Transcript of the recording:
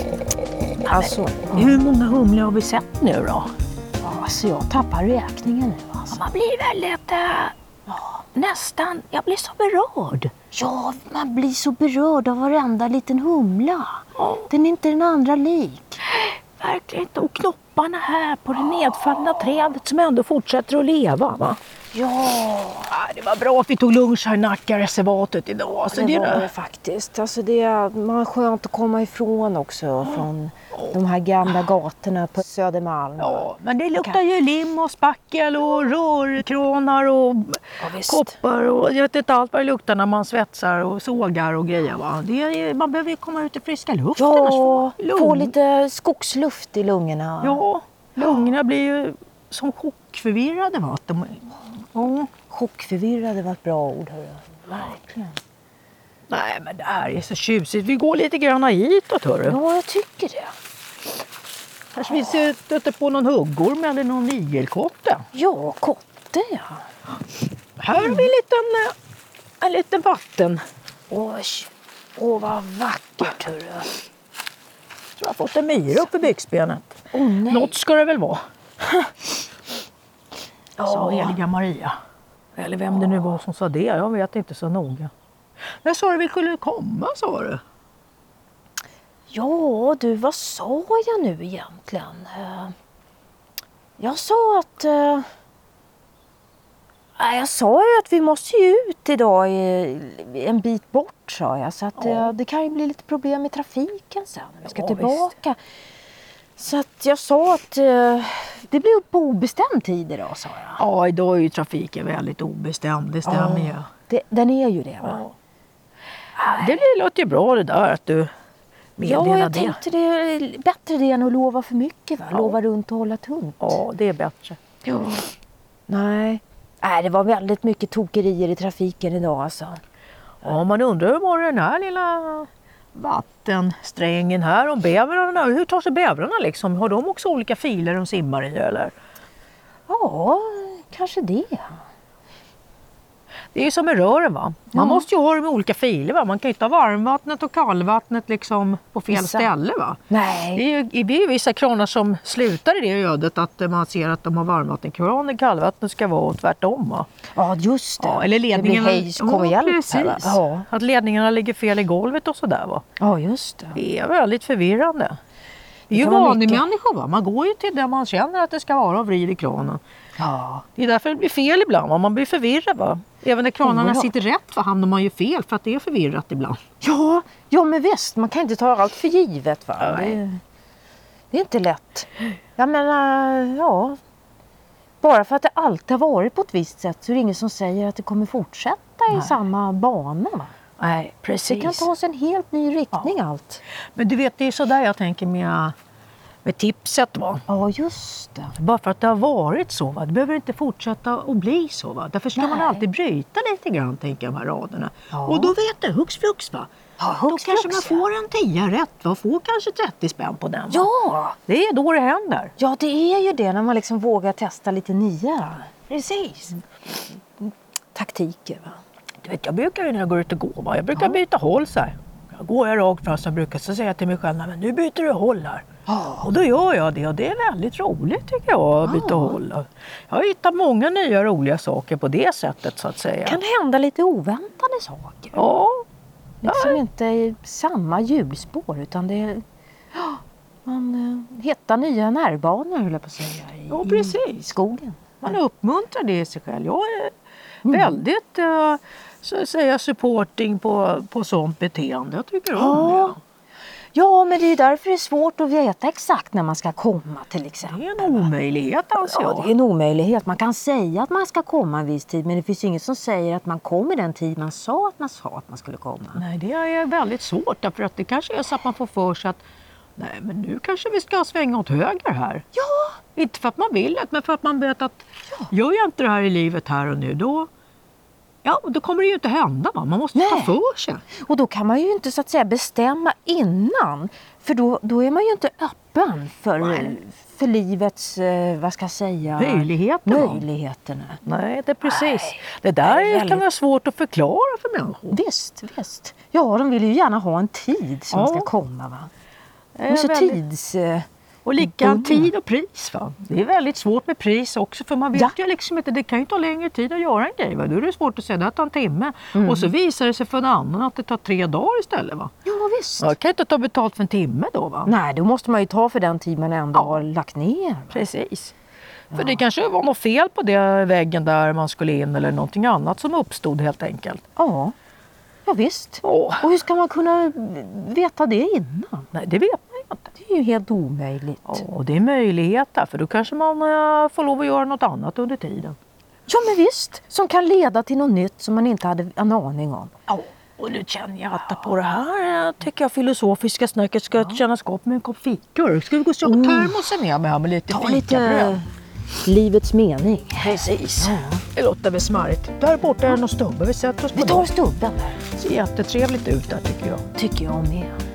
Alltså, Hur många humlor har vi sett nu då? alltså jag tappar räkningen nu alltså. Man blir väldigt... eh, ja, nästan... Jag blir så berörd. Ja, man blir så berörd av varenda liten humla. Den är inte den andra lik. Verkligen inte. Och knopparna här på det nedfallna trädet som ändå fortsätter att leva. Va? Ja, Ja, det var bra att vi tog lunch här i Nackareservatet idag. Alltså, det det var det är faktiskt. Alltså det är, man är skönt att komma ifrån också från de här gamla gatorna på Södermalm. Ja, men det luktar ju lim och spackel och rörkranar och Ja, visst. koppar och jag vet inte allt vad det luktar när man svetsar och sågar och grejer. Va? Det är, man behöver ju komma ut i friska luften. annars Ja, får man få lung- lite skogsluft i lungorna. Ja, lungorna blir ju som chockförvirrade. Va? Att de, ja. Chockförvirrad var ett bra ord. Hörru. Verkligen. Nej, men det här är så tjusigt. Vi går lite grann hitåt, hörru. Ja, jag tycker det. Kanske vi stöter på någon huggorm eller någon igelkotte. Ja, kotte ja. Här har vi en liten, eh, en liten vatten. Oj, åh vad vackert hörru. Så jag har fått en myra uppe i byxbenet. Åh nej. Något ska det väl vara, sa ja. heliga Maria. Eller vem det nu var som sa det, jag vet inte så noga. När sa du vi skulle komma, sa du? ja, du vad sa jag nu egentligen? Eh, Jag sa att... eh, nej, Jag sa ju att vi måste ju ut idag i- en bit bort sa jag. Så att Ja. eh, det kan ju bli lite problem med trafiken sen. när Vi ska Ja, tillbaka. Så att jag sa att eh, det blir på obestämd tid idag sa jag. Ja, idag är ju trafiken väldigt obestämd, det stämmer ju. Det, den är ju det va? Det låter ju bra det där att du meddelar Ja, jag det. tänkte det är bättre det än att lova för mycket. Va? Lova runt och hålla tunt. Ja, det är bättre. Nej. Nej, det var väldigt mycket tokerier i trafiken idag alltså. Ja, man undrar hur var det den här lilla vattensträngen här om bävrarna. Hur tar sig bävrarna liksom? Har de också olika filer de simmar i eller? Ja, kanske det. Det är ju som med rören va? Man måste ju ha dem i olika filer va? Man kan ju inte ha varmvattnet och kallvattnet liksom på fel Vissa. ställe va? Det Nej. är, ju, det är ju vissa kranar som slutar i det ödet att eh, man ser att de har varmvattenkranen, kallvattnet ska vara och tvärtom va? Ja, just det. Ja, eller ledningarna... Det blir hejs, kom och hjälp här, precis. va? Ja. Att ledningarna ligger fel i golvet och sådär va? ja, just det. Det är väldigt förvirrande. Vi Det är ju kan vara vanemänniskor va? Man går ju till där man känner att det ska vara och vrider kranen. Ja. Det är därför det blir fel ibland, va? man blir förvirrad. Va? Även när kranarna Oerhört. sitter rätt va? hamnar man ju fel för att det är förvirrat ibland. Ja, ja, men visst. Man kan inte ta allt för givet. Va? Nej. Det, det är inte lätt. Jag menar, ja. Bara för att det alltid har varit på ett visst sätt så är det ingen som säger att det kommer fortsätta i samma bana. Va? Nej, Det precis. kan ta oss en helt ny riktning allt. Men du vet, det är sådär jag tänker med, med tipset. Va? Ja, just det. Bara för att det har varit så, va? det behöver inte fortsätta att bli så. Va? Därför ska man Nej. alltid bryta lite grann, tänker jag, de här raderna. Ja. Och då vet du, hux flux. Va? Ja, då hux kanske flux, man får en tia rätt va? och får kanske 30 spänn på den. Va? Ja! Det är då det händer. Ja, det är ju det när man liksom vågar testa lite nya Mm. Precis. taktiker. Va? Du vet, jag brukar ju när jag går ut och går, va? jag brukar byta håll så här. Jag går jag rakt fram som jag brukar så säger jag till mig själv, "Nej, men nu byter du håll här. Ja. Och då gör jag det och det är väldigt roligt tycker jag att byta håll. Jag har hittat många nya roliga saker på det sättet så att säga. Kan det hända lite oväntade saker? Ja, Liksom inte i samma hjulspår utan det är... Ja, Man eh, hittar nya närbanor höll jag på att säga. I, Ja, I precis. skogen. Mm. man uppmuntrar det i sig själv. Jag är väldigt eh, så att säga supporting på, på sånt beteende. Jag tycker om Ja. det. Ja, men det är därför det är svårt att veta exakt när man ska komma till exempel. Det är en omöjlighet anser Ja, jag. det är en omöjlighet. Man kan säga att man ska komma en viss tid men det finns ju inget som säger att man kommer den tid man sa att man sa att man skulle komma. Nej, det är väldigt svårt därför att det kanske är så att man får för sig att nej, men nu kanske vi ska svänga åt höger här. Ja, Inte för att man vill det, men för att man vet att gör jag inte det här i livet här och nu, då, ja, då kommer det ju inte hända. Va? Man måste ta Nej. för sig. och då kan man ju inte så att säga bestämma innan för då, då är man ju inte öppen för, Nej. för livets, eh, vad ska jag säga, Möjligheter, va? möjligheterna. Nej, det är precis. Nej, det där det är väldigt- kan vara svårt att förklara för människor. Visst, visst. Ja, de vill ju gärna ha en tid som Ja. ska komma. Va? De är Mm. så väldigt- tids... eh, Och lika Bundna. tid och pris. Va? Det är väldigt svårt med pris också för man vet Ja. ju liksom inte, det kan ju ta längre tid att göra en grej. Va? Då är det svårt att säga det tar en timme Mm. och så visar det sig för en annan att det tar tre dagar istället. Va? Ja, visst. Jag kan ju inte ta betalt för en timme då. Va? Nej, då måste man ju ta för den tid man ändå har lagt ner. Precis. För det kanske var något fel på den väggen där man skulle in eller någonting annat som uppstod helt enkelt. Ja, ja visst. Åh, Och hur ska man kunna veta det innan? nej, det vet man ju inte. Det är ju helt omöjligt. Ja, och det är möjlighet där, för då kanske man eh, får lov att göra något annat under tiden. Ja men visst, som kan leda till något nytt som man inte hade en aning om. Ja, och nu känner jag att på det här eh, tycker jag filosofiska snacket ska kännas gott med en kopp fikor. Ska vi gå och köpa termosen med mig här med Oh. lite Ta fikabröd? lite livets mening. Precis. Det låter väl smarrigt. Där borta är det någon stubbe. Vi sätter oss på Vi tar den. stubben här, Det ser jättetrevligt ut där tycker jag. tycker jag med.